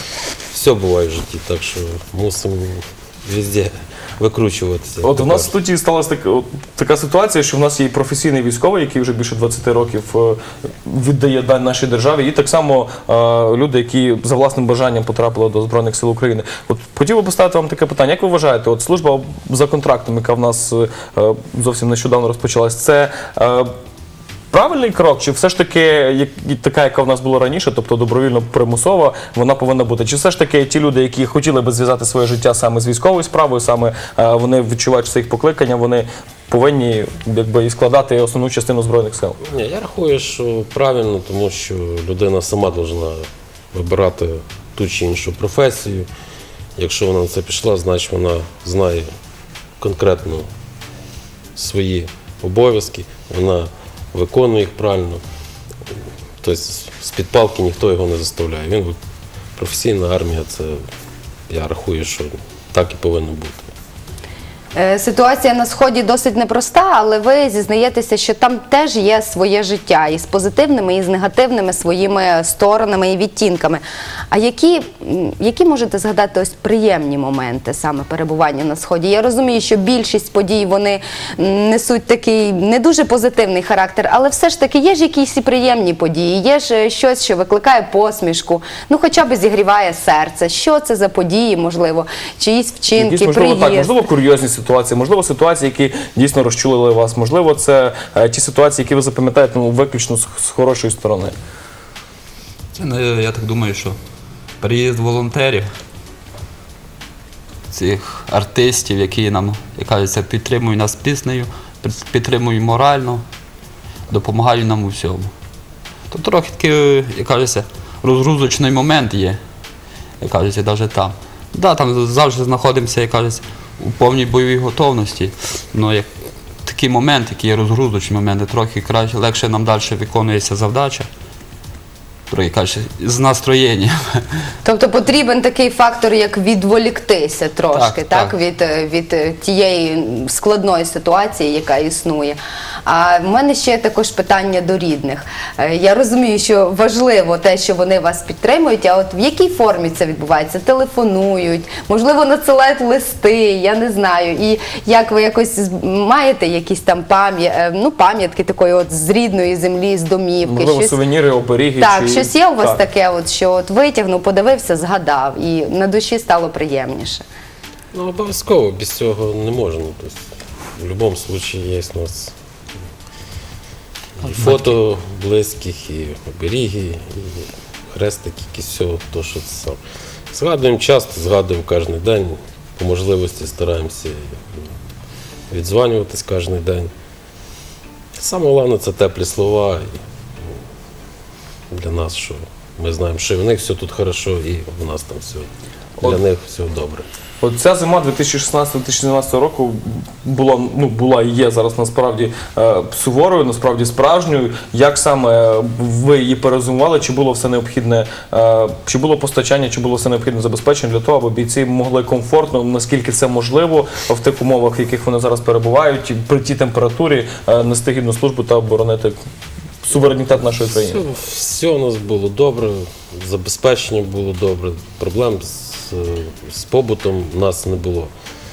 Все буває в житті, так що мусимо везде викручуватися. От у нас в студії сталася так, от така ситуація, що в нас є професійний військовий, який вже більше 20 років е, віддає дань нашій державі, і так само е, люди, які за власним бажанням потрапили до Збройних сил України. От хотів би поставити вам таке питання. Як ви вважаєте, от служба за контрактом, яка в нас е, е, зовсім нещодавно розпочалась, це е, Правильний крок, чи все ж таки як, така, яка в нас була раніше, тобто добровільно примусова, вона повинна бути? Чи все ж таки ті люди, які хотіли би зв'язати своє життя саме з військовою справою, саме е, вони відчувають що це їх покликання, вони повинні якби і складати основну частину збройних сил? Ні, я рахую, що правильно, тому що людина сама повинна вибирати ту чи іншу професію. Якщо вона на це пішла, значить вона знає конкретно свої обов'язки, вона виконує їх правильно. Тобто з-під палки ніхто його не заставляє. Він професійна армія, це я рахую, що так і повинно бути. Е, Ситуація на сході досить непроста, але ви зізнаєтеся, що там теж є своє життя і з позитивними, і з негативними своїми сторонами і відтінками. А які, які можете згадати ось приємні моменти саме перебування на сході? Я розумію, що більшість подій вони несуть такий не дуже позитивний характер, але все ж таки є ж якісь і приємні події, є ж е, щось, що викликає посмішку, ну хоча б зігріває серце. Що це за події, можливо, чиїсь вчинки, Якісь, можливо, так, приїзд? можливо, курйозні ситуації, можливо, ситуації, які дійсно розчулили вас, можливо, це е, ті ситуації, які ви запам'ятаєте ну, виключно з, хорошої сторони. Це я так думаю, що приїзд волонтерів, цих артистів, які нам, як кажеться, підтримують нас піснею, підтримують морально, допомагають нам у всьому. То трохи такий, як кажеться, розгрузочний момент є, як кажеться, навіть там. Да, там завжди знаходимося, як кажеться, у повній бойовій готовності. Ну, як такі моменти, які є розгрузочні моменти, трохи краще, легше нам далі виконується завдача. Каже, з настроєнням. Тобто потрібен такий фактор, як відволіктися трошки, так, Так, так. від, е, від е, тієї складної ситуації, яка існує. А в мене ще також питання до рідних. Е, Я розумію, що важливо те, що вони вас підтримують, а от в якій формі це відбувається? Телефонують, можливо, надсилають листи, я не знаю. І як ви якось маєте якісь там пам'я... ну, пам'ятки такої от з рідної землі, з домівки? Можливо, щось- сувеніри, оберіги. так, чи... щось є у вас Так. таке, от, що от витягнув, подивився, згадав, і на душі стало приємніше. Ну, обов'язково без цього не можна. Тобто, в будь-якому випадку є у нас і фото близьких, і оберіги, і хрестики, і все, то, що це сам. Згадуємо часто, згадуємо кожен день. По можливості стараємося відзванюватись кожен день. Саме головне це теплі слова для нас, що Ми знаємо, що в них все тут хорошо, і у нас там все. Для них все добре. От ця зима 2016-2017 року була, ну, була і є зараз насправді е, суворою, насправді справжньою. Як саме ви її перезимували? Чи було все необхідне, е, чи було постачання, чи було все необхідне забезпечення для того, аби бійці могли комфортно, наскільки це можливо, в тих умовах, в яких вони зараз перебувають, при тій температурі е, нести гідну службу та оборонити суверенітет нашої країни? Все, все у нас було добре, забезпечення було добре, проблем з, з побутом у нас не було.